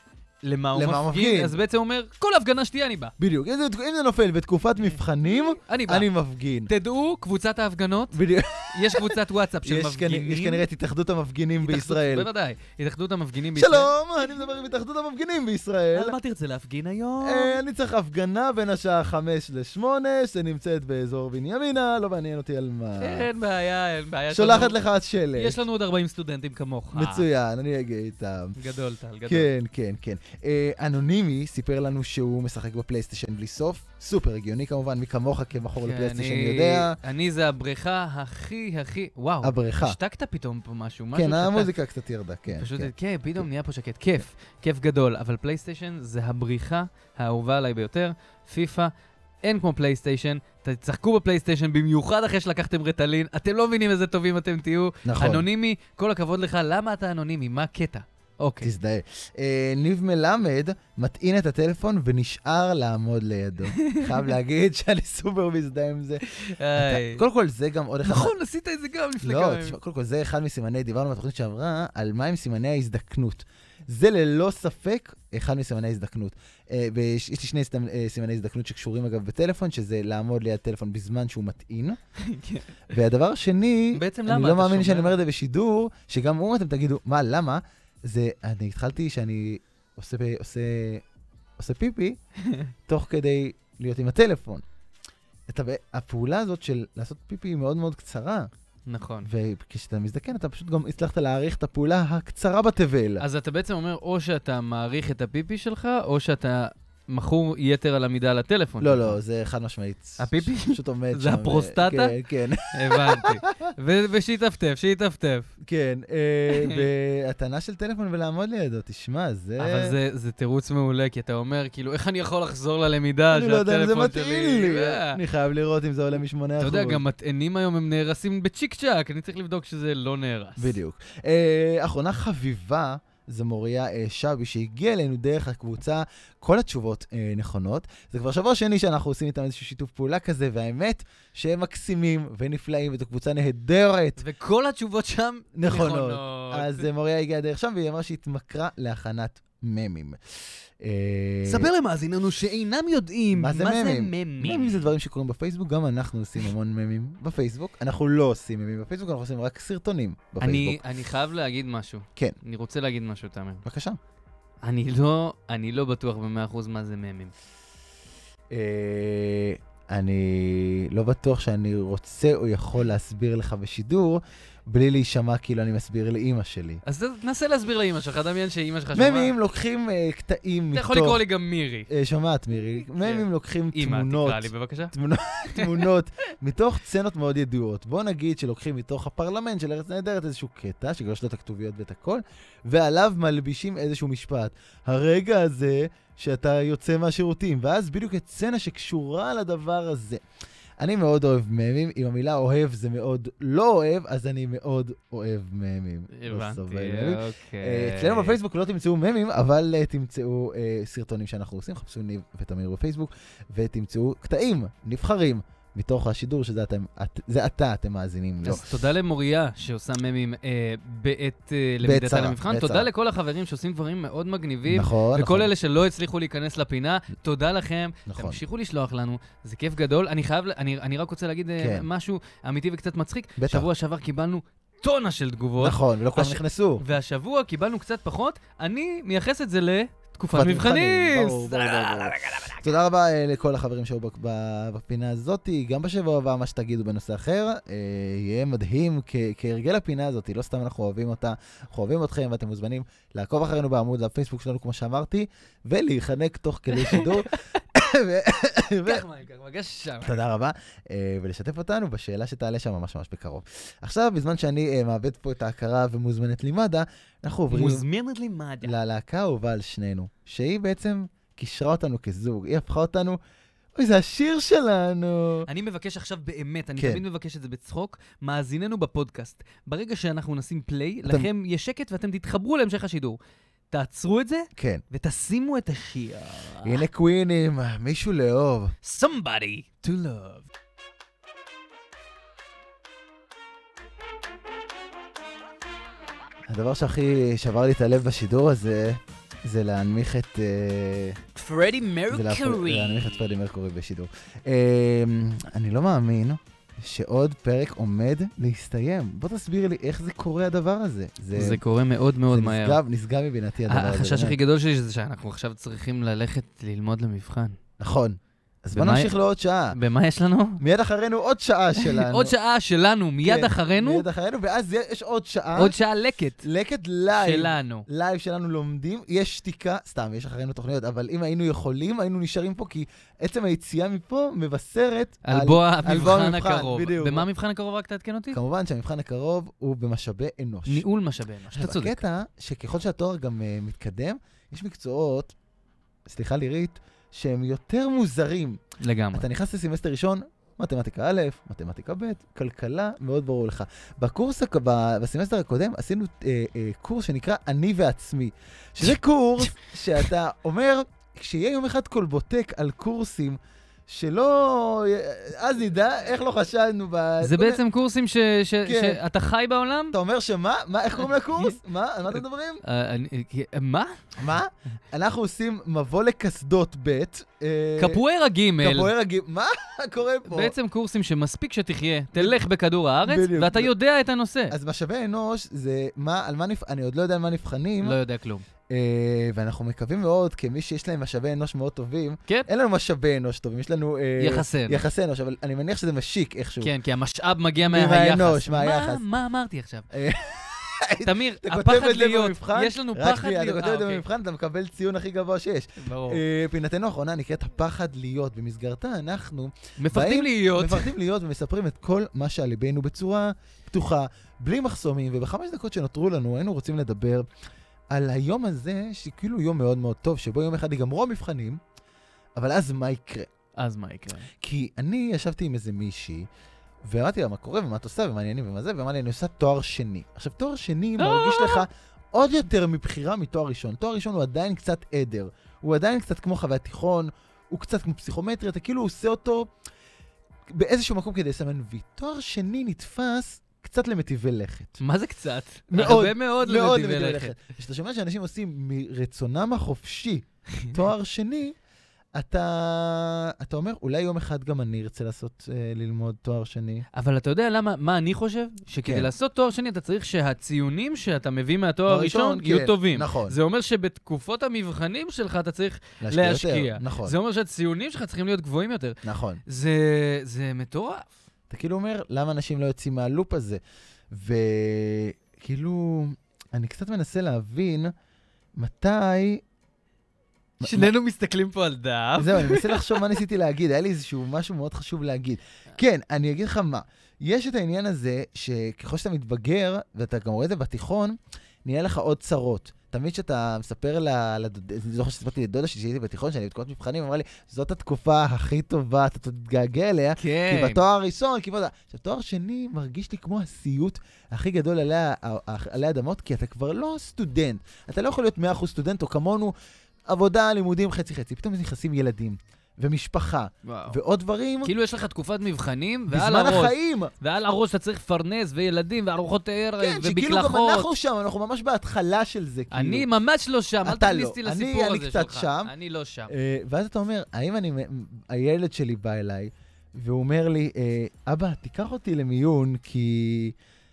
למה הוא למה הוא מפגין, מפגין. אז בעצם הוא אומר, כל הפגנה שתהיה אני בא. בדיוק, אם זה- אם זה נופל בתקופת מבחנים, אני בא. אני מפגין. תדעו, קבוצת ההפגנות, בדיוק. יש קבוצת וואטסאפ של יש כנראה- מפגינים. יש כנראה את התאחדות המפגינים התאחדות- בישראל. בוודאי. התאחדות המפגינים בישראל. שלום, אני מדבר עם התאחדות המפגינים בישראל. על מה תרצה להפגין היום? אה, אני צריך הפגנה בין השעה 5 ל-8, שנמצאת באזור בנימינה, לא מעניין אותי על מה. אין בעיה, אין בעיה. יש שולחת לנו- לך את שלט. יש לנו עוד 40 סטודנטים כמוך. אה, מצוין, אני אגיע איתם. גדול, טל, גדול. כן, כן, כן. אה, אנונימי סיפר לנו שהוא משחק בפלייסטיישן בלי סוף. סופר הגיוני כמובן, מי כמוך כמכור לפלייסטיישן כן, אני- יודע. אני זה הבריכה הכי הכי... וואו. הבריכה. השתקת פתאום פה משהו, משהו כן, שתק. המוזיקה קצת ירדה, כן. פשוט, כן. כן, פתאום נהיה פה שקט. כיף, כיף גדול. אבל פלייסטיישן זה הבריחה האהובה עליי ביותר. פיפא, אין כמו פלייסטיישן. תשחקו בפלייסטיישן, במיוחד אחרי שלקחתם רטלין. אתם לא מבינים איזה טובים אתם תהיו. נכון. אנונימי, כל הכבוד לך, למה אתה אנונימי? מה הקטע? אוקיי. תזדהה. אה, ניב מלמד מטעין את הטלפון ונשאר לעמוד לידו. חייב להגיד שאני סופר מזדהה עם זה. אתה- איי. קודם כל, זה גם עוד אחד... נכון, עשית את זה גם לפני כמה לא, ימים. תשמע, קודם כל, זה אחד מסימני, דיברנו בתוכנית שעברה, על מהם סימני ההזדקנות. זה ללא ספק אחד מסימני ההזדקנות. אה, ויש יש לי שני סתם- אה, סימני הזדקנות שקשורים אגב בטלפון, שזה לעמוד ליד טלפון בזמן שהוא מטעין. כן. והדבר השני, בעצם אני למה לא אתה מאמין שאני שומע? אומר את זה בשידור, שגם הוא אתם תגידו, מה, למה? זה, אני התחלתי שאני עושה, עושה, עושה פיפי, תוך כדי להיות עם הטלפון. אתה, ב- הפעולה הזאת של לעשות פיפי היא מאוד מאוד קצרה. נכון. וכשאתה מזדקן, אתה פשוט גם הצלחת להעריך את הפעולה הקצרה בתבל. אז אתה בעצם אומר, או שאתה מעריך את הפיפי שלך, או שאתה מכור יתר על המידה לטלפון. לא, שלך. לא, זה חד משמעית. הפיפי? ש- פשוט עומד שם. זה הפרוסטטה? כן, כן, הבנתי. ו- ושיטפטף, שיטפטף. כן. אה, והטענה של טלפון ולעמוד לידו, תשמע, זה... אבל זה- זה תירוץ מעולה, כי אתה אומר, כאילו, איך אני יכול לחזור ללמידה אני לא יודע אם זה שהטלפון מתאים שלי... לי. אה. אני חייב לראות אם זה עולה משמונה אתה אחוז. יודע, גם מטענים היום הם נהרסים בצ'יק צ'אק, אני צריך לבדוק שזה לא נהרס. בדיוק. אה, אחרונה חביבה זו מוריה אה, שבי, שהגיעה אלינו דרך הקבוצה, כל התשובות אה, נכונות. זה כבר שבוע שני שאנחנו עושים איתם איזשהו שיתוף פעולה כזה, והאמת שהם מקסימים ונפלאים, וזו קבוצה נהדרת. וכל התשובות שם נכונות. נכונות. אז אה, מוריה הגיעה דרך שם, והיא אמרה שהיא התמכרה להכנת ממים. אה, ספר למאזיננו שאינם יודעים מה זה ממים? ממים ממים. זה דברים שקורים בפייסבוק, גם אנחנו עושים המון ממים בפייסבוק. אנחנו לא עושים ממים בפייסבוק, אנחנו עושים רק סרטונים אני, בפייסבוק. אני חייב להגיד משהו. כן. אני רוצה להגיד משהו, תאמר. בבקשה. אני לא, אני לא בטוח במאה אחוז מה זה ממים. אה, אני לא בטוח שאני רוצה או יכול להסביר לך בשידור, בלי להישמע כאילו אני מסביר לאימא שלי. אז תנסה להסביר לאימא שלך, דמיין שאימא שלך שומעת. ממים לוקחים אה, קטעים אתה מתוך... יכול לקרוא לי גם מירי. אה, שומעת, מירי? ממים לוקחים אימא, תמונות. תקרא לי בבקשה. תמונות- תמונות מתוך סצנות מאוד ידועות. בוא נגיד שלוקחים מתוך הפרלמנט של ארץ נהדרת איזשהו קטע, שכבר יש לו את הכתוביות ואת הכל, ועליו מלבישים איזשהו משפט. הרגע הזה שאתה יוצא מהשירותים, ואז בדיוק את סצנה שקשורה לדבר הזה. אני מאוד אוהב ממים, אם המילה אוהב זה מאוד לא אוהב, אז אני מאוד אוהב ממים. לא סובל הבנתי, ממים. אוקיי. אה, אצלנו בפייסבוק לא תמצאו ממים, אבל אה, תמצאו אה, סרטונים שאנחנו עושים, חפשו ניב ותמיר בפייסבוק, ותמצאו קטעים נבחרים מתוך השידור, שזה אתם, את, זה אתה, אתם מאזינים לו. אז תודה למוריה שעושה ממים אה, בעת אה, למידתה צרה, למבחן. בעת תודה צרה. לכל החברים שעושים דברים מאוד מגניבים. נכון, וכל נכון. אלה שלא הצליחו להיכנס לפינה, תודה לכם. נכון. תמשיכו לשלוח לנו, זה כיף גדול. אני חייב, ל- אני, אני רק רוצה להגיד אה, כן. משהו אמיתי וקצת מצחיק. בטח. שבוע שעבר קיבלנו טונה של תגובות, נכון, ולא כולם הש- נכנסו. והשבוע קיבלנו קצת פחות, אני מייחס את זה לתקופת תקופת מבחנים. אה, ברור, ברור, ברור, ברור. תודה רבה אה, לכל החברים שהיו בק- ב- בפינה הזאת, גם בשבוע הבא, מה שתגידו בנושא אחר, אה, יהיה מדהים כ- כהרגל הפינה הזאת, לא סתם אנחנו אוהבים אותה, אנחנו אוהבים אתכם ואתם מוזמנים לעקוב אחרינו בעמוד הפייסבוק שלנו, כמו שאמרתי, ולהיחנק תוך כדי שידור. ו- ו- קח מים, קח מים, גש שם. תודה רבה, אה, ולשתף אותנו בשאלה שתעלה שם ממש ממש בקרוב. עכשיו, בזמן שאני אה, מאבד פה את ההכרה ומוזמנת לימדה, אנחנו עוברים... מוזמנת לי מד"א. ללהקה האהובה על שנינו, שהיא בעצם קישרה אותנו כזוג, היא הפכה אותנו, אוי, זה השיר שלנו. אני מבקש עכשיו באמת, אני כן. תמיד מבקש את זה בצחוק, מאזיננו בפודקאסט. ברגע שאנחנו נשים פליי, אתם- לכם יש שקט ואתם תתחברו להמשך השידור. תעצרו את זה כן, ותשימו את השיר. הנה קווינים, מישהו לאהוב. Somebody to love. הדבר שהכי שבר לי את הלב בשידור הזה, זה להנמיך את... אה, פרדי זה להפ- מרקורי. להנמיך את פרדי מרקורי בשידור. אה, אני לא מאמין. שעוד פרק עומד להסתיים. בוא תסביר לי איך זה קורה הדבר הזה. זה, זה קורה מאוד מאוד זה מהר. נשגב- נשגב מבינתי הדבר הזה. החשש באמת. הכי גדול שלי זה שאנחנו עכשיו צריכים ללכת ללמוד למבחן. נכון. אז בוא ומה- נמשיך לעוד שעה. במה יש לנו? מיד אחרינו עוד שעה שלנו. עוד שעה שלנו, מיד כן, אחרינו, מיד אחרינו, ואז יש עוד שעה. עוד שעה לקט לקט לייב. שלנו. לייב שלנו לומדים, יש שתיקה, סתם, יש אחרינו תוכניות, אבל אם היינו יכולים, היינו נשארים פה, כי עצם היציאה מפה מבשרת על בוא על בוא המבחן המבחן, הקרוב. בדיוק. במה המבחן הקרוב? רק תעדכן אותי. כמובן שהמבחן הקרוב הוא במשאבי אנוש. ניהול משאבי אנוש, אתה עכשיו, צודק. הקטע שככל שהתואר גם אה, מתקדם, יש מקצועות, סליחה לירית, שהם יותר מוזרים. לגמרי. אתה נכנס לסמסטר ראשון, מתמטיקה א', מתמטיקה ב', כלכלה, מאוד ברור לך. בקורס, הק- ב- בסמסטר הקודם עשינו אה, אה, קורס שנקרא אני ועצמי, שזה קורס שאתה אומר, כשיהיה יום אחד כלבוטק על קורסים, שלא... אז נדע איך לא חשדנו ב... זה כל מיני- בעצם קורסים ש- ש- כן. שאתה חי בעולם? אתה אומר שמה? מה, איך קוראים לקורס? מה? על מה אתם מדברים? אה, אני- אה, מה? מה? אנחנו עושים מבוא לקסדות ב', אה, קפוארה ג' קפוארה ג', מה קורה פה? בעצם קורסים שמספיק שתחיה, תלך בכדור הארץ, בדיוק. ואתה יודע את הנושא. אז משאבי אנוש זה מה, על מה נבח... אני עוד לא יודע על מה נבחנים, לא יודע כלום. אה, ואנחנו מקווים מאוד, כמי שיש להם משאבי אנוש מאוד טובים, כן. אין לנו משאבי אנוש טובים, יש לנו... אה, יחסן. יחסי אנוש, אבל אני מניח שזה משיק איכשהו. כן, כי המשאב מגיע מהיחס. מהאנוש, מהיחס. מה, מה אמרתי עכשיו? אה, תמיר, אתה כותב הפחד את זה להיות, במבחן, יש לנו רק פחד שנייה, אתה להיות, כותב אה, את זה אוקיי, במבחן, אתה מקבל ציון הכי גבוה שיש. ברור. אה, פינתנו האחרונה נקראת הפחד להיות, במסגרתה אנחנו מפחדים באים- להיות, מפחדים להיות ומספרים את כל מה שעל ליבנו בצורה פתוחה, בלי מחסומים, ובחמש דקות שנותרו לנו היינו רוצים לדבר על היום הזה, שכאילו יום מאוד מאוד טוב, שבו יום אחד ייגמרו המבחנים, אבל אז מה יקרה? אה, אז מה יקרה? כי אני ישבתי עם איזה מישהי, ואמרתי לה, מה קורה, ומה את עושה, ומה העניינים, ומה זה, ואמרה לי, אני עושה תואר שני. עכשיו, תואר שני מרגיש לך עוד יותר מבחירה מתואר ראשון. תואר ראשון הוא עדיין קצת עדר, הוא עדיין קצת כמו חוויית תיכון, הוא קצת כמו פסיכומטרי, אתה כאילו עושה אותו באיזשהו מקום כדי לסמן וי. תואר שני נתפס קצת למטיבי לכת. מה זה קצת? מאוד, הרבה מאוד לא מאוד לנתיבי למטיבי לכת. לכת. כשאתה שומע שאנשים עושים מרצונם החופשי תואר שני, אתה, אתה אומר, אולי יום אחד גם אני ארצה לעשות, אה, ללמוד תואר שני. אבל אתה יודע למה, מה אני חושב? שכדי כן. לעשות תואר שני, אתה צריך שהציונים שאתה מביא מהתואר הראשון כן, יהיו טובים. נכון. זה אומר שבתקופות המבחנים שלך אתה צריך להשקיע. להשקיע. יותר, נכון, זה אומר שהציונים שלך צריכים להיות גבוהים יותר. נכון. זה, זה מטורף. אתה כאילו אומר, למה אנשים לא יוצאים מהלופ הזה? וכאילו, אני קצת מנסה להבין מתי... שנינו מסתכלים פה על דף. זהו, אני מנסה לחשוב מה ניסיתי להגיד, היה לי איזשהו משהו מאוד חשוב להגיד. כן, אני אגיד לך מה, יש את העניין הזה שככל שאתה מתבגר, ואתה גם רואה את זה בתיכון, נהיה לך עוד צרות. תמיד שאתה מספר ל... לדוד- אני זוכר שסיפרתי לדודה שלי שהייתי בתיכון, שאני בתקופת מבחנים, אמרה לי, זאת התקופה הכי טובה, אתה תתגעגע אליה, כן. כי בתואר הראשון, כי בתואר... עכשיו, תואר שני מרגיש לי כמו הסיוט הכי גדול עלי, ה- ה- עלי אדמות, כי אתה כבר לא סטודנט. אתה לא יכול להיות 100% סטודנט, או כמונו, עבודה, לימודים, חצי-חצי. פתאום נכנסים ילדים, ומשפחה, וואו. ועוד דברים, כאילו יש לך תקופת מבחנים, ועל בזמן הראש. החיים. ועל הראש אתה צריך לפרנס, וילדים, וארוחות ערב, כן, שכאילו גם אה, ובקלחות. אנחנו שם, אנחנו ממש בהתחלה של זה, כאילו. אני ממש לא שם, אל אתה תכניס לא. אותי אני- לסיפור אני הזה שלך. קצת שם. אני לא שם. אה, ואז אתה אומר, האם אני, הילד שלי בא אליי, והוא אומר לי, אה, אבא, תיקח אותי למיון, כי